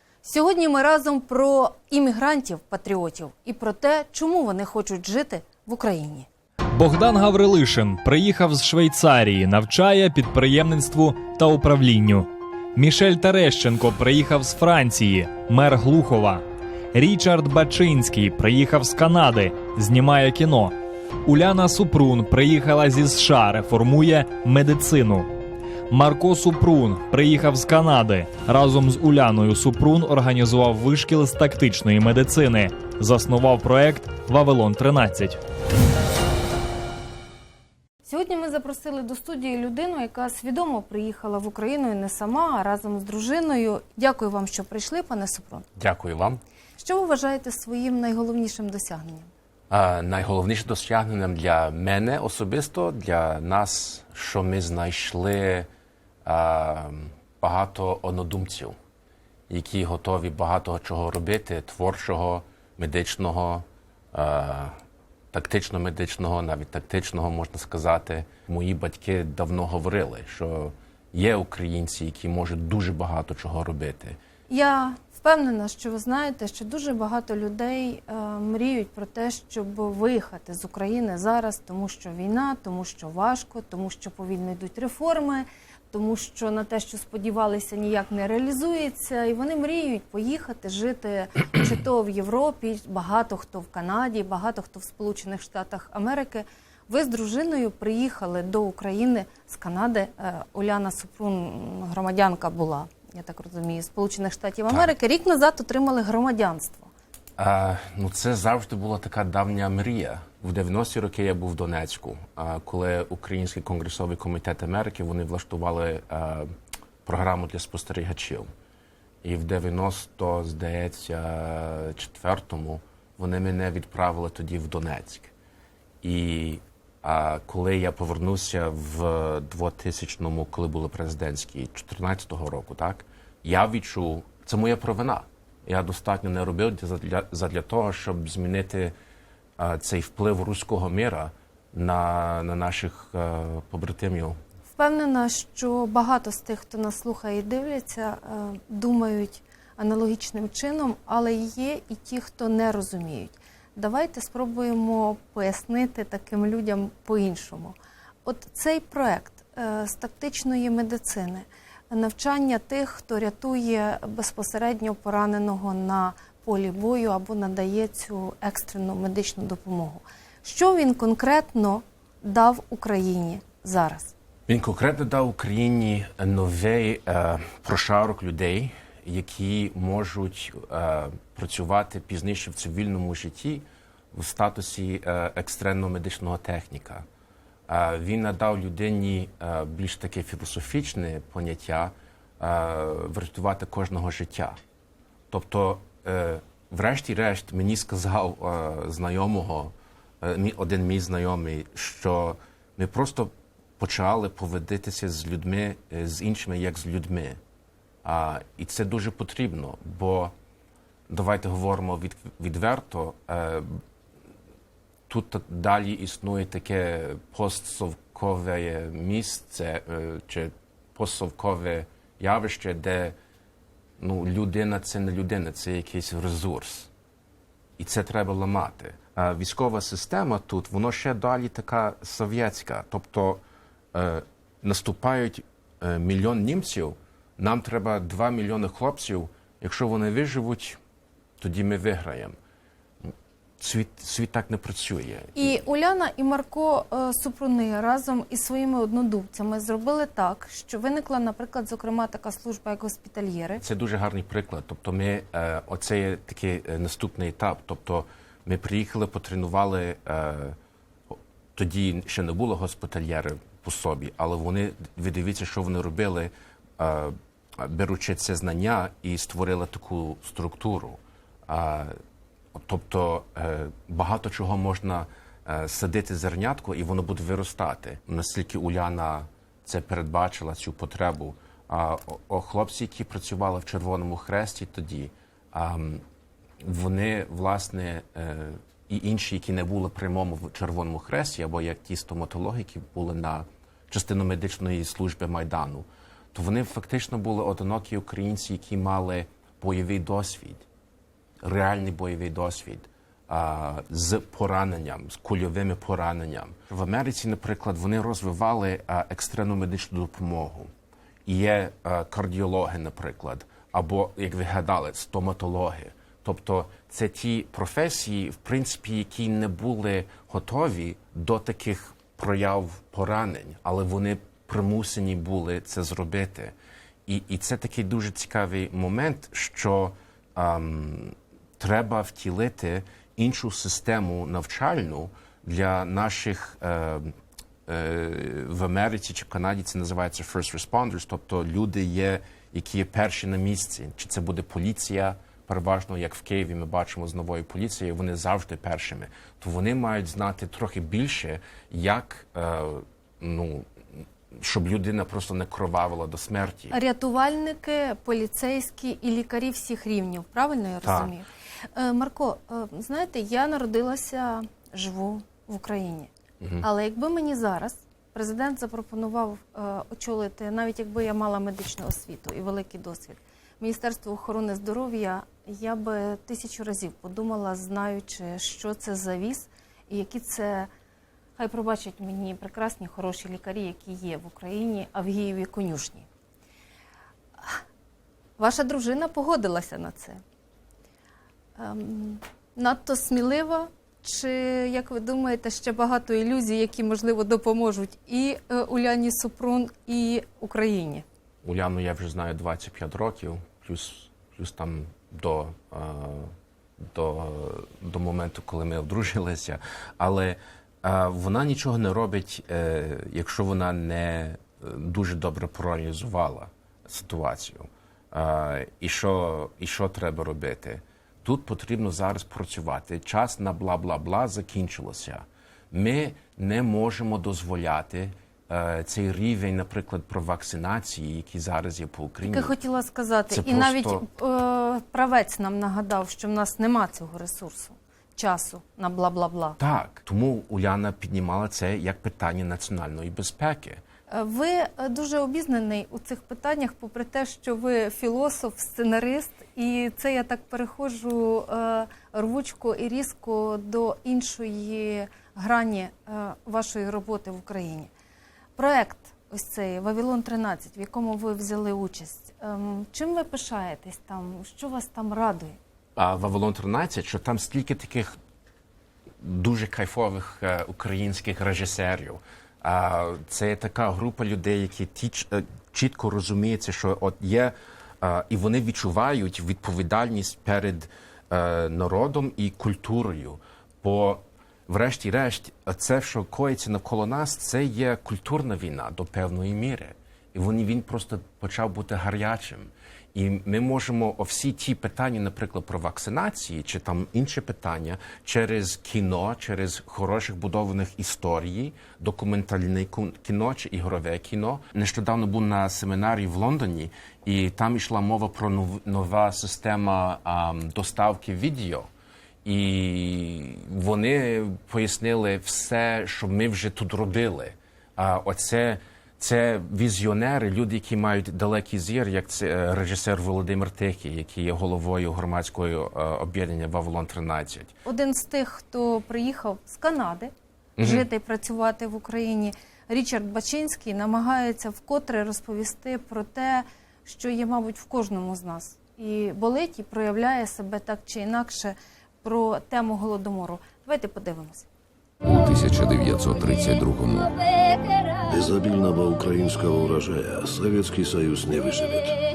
Сьогодні ми разом про іммігрантів-патріотів і про те, чому вони хочуть жити в Україні. Богдан Гаврилишин приїхав з Швейцарії, навчає підприємництву та управлінню. Мішель Терещенко приїхав з Франції, мер Глухова. Річард Бачинський приїхав з Канади, знімає кіно. Уляна Супрун приїхала зі США, реформує медицину. Марко Супрун приїхав з Канади. Разом з Уляною Супрун організував вишкіл з тактичної медицини. Заснував проект Вавилон 13 Сьогодні ми запросили до студії людину, яка свідомо приїхала в Україну і не сама, а разом з дружиною. Дякую вам, що прийшли, пане Супрун. Дякую вам. Що ви вважаєте своїм найголовнішим досягненням? А, найголовніше досягненням для мене особисто, для нас, що ми знайшли а, багато однодумців, які готові багато чого робити, творчого, медичного, тактично-медичного, навіть тактичного, можна сказати. Мої батьки давно говорили, що є українці, які можуть дуже багато чого робити. Я впевнена, що ви знаєте, що дуже багато людей е, мріють про те, щоб виїхати з України зараз, тому що війна, тому що важко, тому що повільно йдуть реформи, тому що на те, що сподівалися, ніяк не реалізується, і вони мріють поїхати жити чи то в Європі, багато хто в Канаді, багато хто в Сполучених Штатах Америки. Ви з дружиною приїхали до України з Канади. Е, Уляна Супрун, громадянка була, я так розумію, Сполучених Штатів Америки. Рік назад отримали громадянство. А, ну, це завжди була така давня мрія. В 90-ті роки я був в Донецьку, а, коли Український конгресовий комітет Америки вони влаштували а, програму для спостерігачів. І в 90, здається, четвертому вони мене відправили тоді в Донецьк. І а, коли я повернувся в 2000-му, коли були президентські, 14-го року, так я відчув, це моя провина. Я достатньо не робив для, задля того, щоб змінити а, цей вплив руського міра на, на наших а, побратимів. Впевнена, що багато з тих, хто нас слухає і дивляться, е, думають аналогічним чином, але є і ті, хто не розуміють. Давайте спробуємо пояснити таким людям по-іншому. От цей проект е, з тактичної медицини, навчання тих, хто рятує безпосередньо пораненого на полі бою або надає цю екстрену медичну допомогу. Що він конкретно дав Україні зараз? Він конкретно дав Україні новий е, прошарок людей, які можуть е, працювати пізніше в цивільному житті в статусі е, екстренного медичного техніка. Е, він надав людині е, більш таке філософічне поняття е, врятувати кожного життя. Тобто, е, врешті-решт, мені сказав е, знайомого, е, один мій знайомий, що ми просто почали поводитися з людьми, е, з іншими, як з людьми. А, і це дуже потрібно, бо давайте говоримо від, відверто. Е, тут далі існує таке постсовкове місце е, чи постсовкове явище, де ну, людина це не людина, це якийсь ресурс. І це треба ламати. А військова система тут, воно ще далі така совєтська. Тобто е, наступають е, мільйон німців, нам треба 2 мільйони хлопців. Якщо вони виживуть, тоді ми виграємо. Світ, світ так не працює. І Уляна і Марко е, Супруни разом із своїми однодумцями зробили так, що виникла, наприклад, зокрема така служба, як госпітальєри. Це дуже гарний приклад. Тобто, ми е, оце є такий е, наступний етап. Тобто, ми приїхали, потренували. Е, тоді ще не було госпітальєри по собі, але вони ви дивіться, що вони робили, е, беручи це знання і створили таку структуру. Тобто е, багато чого можна е, садити зернятко, і воно буде виростати. Наскільки Уляна це передбачила цю потребу. А хлопці, які працювали в Червоному Хресті тоді, вони, власне, е, і інші, які не були прямому в Червоному Хресті, або як ті стоматологи, які були на частину медичної служби Майдану, то вони фактично були одинокі українці, які мали бойовий досвід, реальний бойовий досвід а, з пораненням, з кульовими пораненням. В Америці, наприклад, вони розвивали екстрену медичну допомогу. І є кардіологи, наприклад, або, як ви гадали, стоматологи. Тобто це ті професії, в принципі, які не були готові до таких прояв поранень, але вони примусені були це зробити. І, і це такий дуже цікавий момент, що ем, треба втілити іншу систему навчальну для наших е, е, в Америці чи в Канаді це називається first responders, тобто люди є, які є перші на місці. Чи це буде поліція? Переважно, як в Києві, ми бачимо з новою поліцією, вони завжди першими. То вони мають знати трохи більше, як е, ну, щоб людина просто не кровавила до смерті. Рятувальники, поліцейські і лікарі всіх рівнів. Правильно я Так. розумію? Е, Марко, е, знаєте, я народилася, живу в Україні. Але якби мені зараз президент запропонував е, очолити, навіть якби я мала медичну освіту і великий досвід, Міністерство охорони здоров'я, я би тисячу разів подумала, знаючи, що це за віз і які це. Хай пробачать мені прекрасні, хороші лікарі, які є в Україні, а в Гієві конюшні. Ваша дружина погодилася на це. Ем, надто смілива, чи, як ви думаєте, ще багато ілюзій, які, можливо, допоможуть і е, Уляні Супрун, і Україні? Уляну я вже знаю 25 років, плюс, плюс там до, е, до, до моменту, коли ми одружилися. Але вона нічого не робить, е, якщо вона не е, дуже добре проаналізувала ситуацію. І, що, і що треба робити? Тут потрібно зараз працювати. Час на бла-бла-бла закінчилося. Ми не можемо дозволяти е, цей рівень, наприклад, про вакцинації, який зараз є по Україні. Таке хотіла сказати. Це і навіть е, правець нам нагадав, що в нас нема цього ресурсу, часу на бла-бла-бла. Так, тому Уляна піднімала це як питання національної безпеки. Е, Ви е, дуже обізнаний у цих питаннях, попри те, що ви філософ, сценарист, і це я так переходжу е, рвучко і різко до іншої грані вашої роботи в Україні. Проект ось цей Вавилон 13, в якому ви взяли участь. Ем, Чим ви пишаєтесь там? Що вас там радує? Вавилон 13, що там стільки таких дуже кайфових е, українських режисерів. А це така група людей, які тіч, е, чітко розуміються, що от є, е, і вони відчувають відповідальність перед народом і культурою. Бо, врешті-решт, це, що коїться навколо нас, це є культурна війна до певної міри. І він, він просто почав бути гарячим. І ми можемо всі ті питання, наприклад, про вакцинації чи там інші питання, через кіно, через хороших будованих історій, документальне ку- кіно чи ігрове кіно. Нещодавно був на семінарі в Лондоні, і там йшла мова про нов- нова система ам, доставки відео. І вони пояснили все, що ми вже тут робили. А оце це візіонери, люди, які мають далекий зір, як це е, режисер Володимир Тихий, який є головою громадського е, об'єднання Вавилон 13. Один з тих, хто приїхав з Канади жити і працювати в Україні, Річард Бачинський намагається вкотре розповісти про те, що є, мабуть, в кожному з нас. І болить, і проявляє себе так чи інакше про тему голодомору. Давайте подивимося. У 1932-му Без обильного украинского урожая Совєтський Союз не виживе.